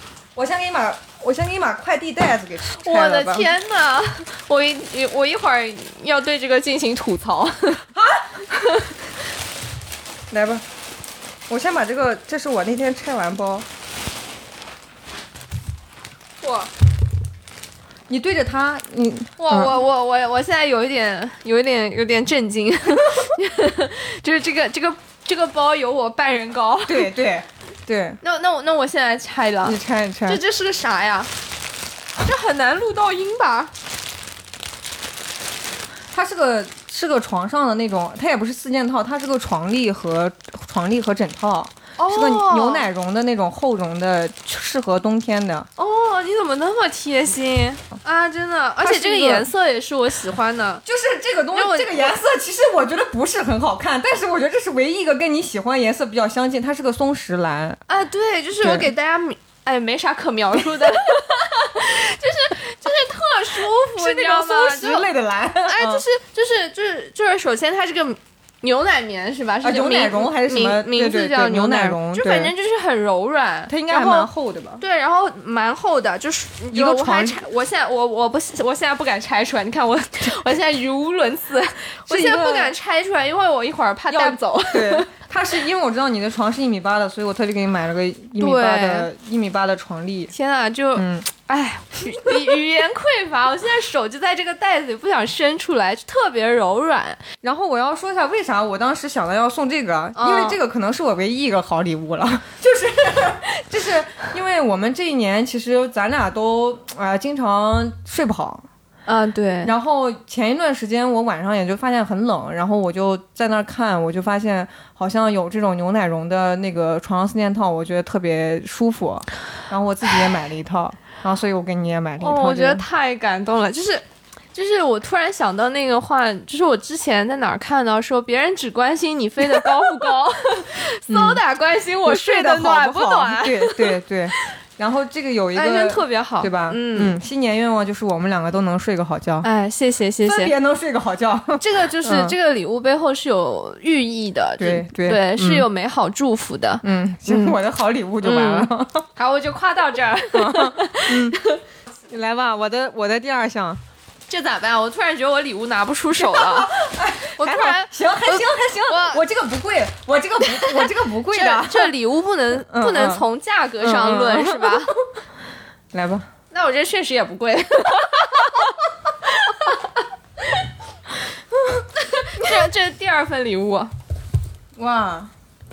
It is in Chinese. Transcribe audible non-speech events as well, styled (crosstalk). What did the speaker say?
我先给你把我先给你把快递袋子给拆嗯。我了的吧，天呐， (laughs) 我一我一会儿要对这个进行吐槽。来吧，我先把这个，这是我那天拆完包，哇你对着它，你嗯哇，我我我我现在有一点有一点有点震惊， (laughs) 就是这个这个这个包有我半人高。对对 (laughs) 对，那那我那我现在拆了你，拆你这拆，这是个啥呀？这很难录到音吧？它是个是个床上的那种，它也不是四件套，它是个床笠和床笠和枕套，哦，是个牛奶绒的那种厚绒的，适合冬天的。哦，你怎么那么贴心啊！真的，而且这个是一个颜色也是我喜欢的。就是这个东让我这个颜色其实我觉得不是很好看，但是我觉得这是唯一一个跟你喜欢颜色比较相近，它是个松石蓝。啊，对，就是我对给大家描，哎，没啥可描述 (laughs) 的，就是就是特舒服，是你那知道种吗？松石就类的蓝，哎，嗯就是就是就是就是，首先它这个牛奶棉是吧？是啊牛奶名绒还是什么名名对字对叫对牛奶奶绒就对反正就是很柔软，它应该然还后蛮厚的吧？对，然后蛮厚的，就是一个有我还床拆，我现在我我不我现在不敢拆出来，你看 (laughs) 我我现在语无伦次，我是一现在不个敢拆出来，因为我一会儿怕要带不走。 (laughs) 对，它是因为我知道你的床是一米八的，所以我特地给你买了个一米八的一米八的床笠。 (laughs) 天啊，就嗯，哎、语 (laughs) 语语言匮乏，我现在手就在这个袋子里，不想伸出来，就特别柔软。然后我要说一下为啥我当时想到要送这个啊，嗯因为这个可能是我唯一一个好礼物了， (laughs) 就是就是因为我们这一年其实咱俩都呃经常睡不好，啊，对，然后前一段时间我晚上也就发现很冷，然后我就在那儿看，我就发现好像有这种牛奶绒的那个床上四件套，我觉得特别舒服，然后我自己也买了一套，然后所以我给你也买了一套这哦，个。我觉得太感动了，就是。就是我突然想到那个话，就是我之前在哪儿看到说，别人只关心你飞得高不 (laughs) 高，Soda 关心嗯我睡得暖不暖，对对对，然后这个有一哎，真个特别好，对吧？嗯，嗯，新年愿望就是我们两个都能睡个好觉，哎，谢谢谢分谢。别能睡个好觉。 (laughs) 这个就是、嗯这个礼物背后是有寓意的，就对对对嗯是有美好祝福的。嗯，行，我的好礼物就完了。好，我就夸到这儿，嗯 (laughs) 来吧，我的我的第二项，这咋办？我突然觉得我礼物拿不出手 (laughs) 了，哎我突还然好，行，还行，还行。我我这个不贵，我这个不，我这个不贵这的。这礼物不能嗯不能嗯从价格上论、 (laughs) 嗯嗯是吧？来吧，那我这确实也不贵。 (laughs) 这这是第二份礼物，哇，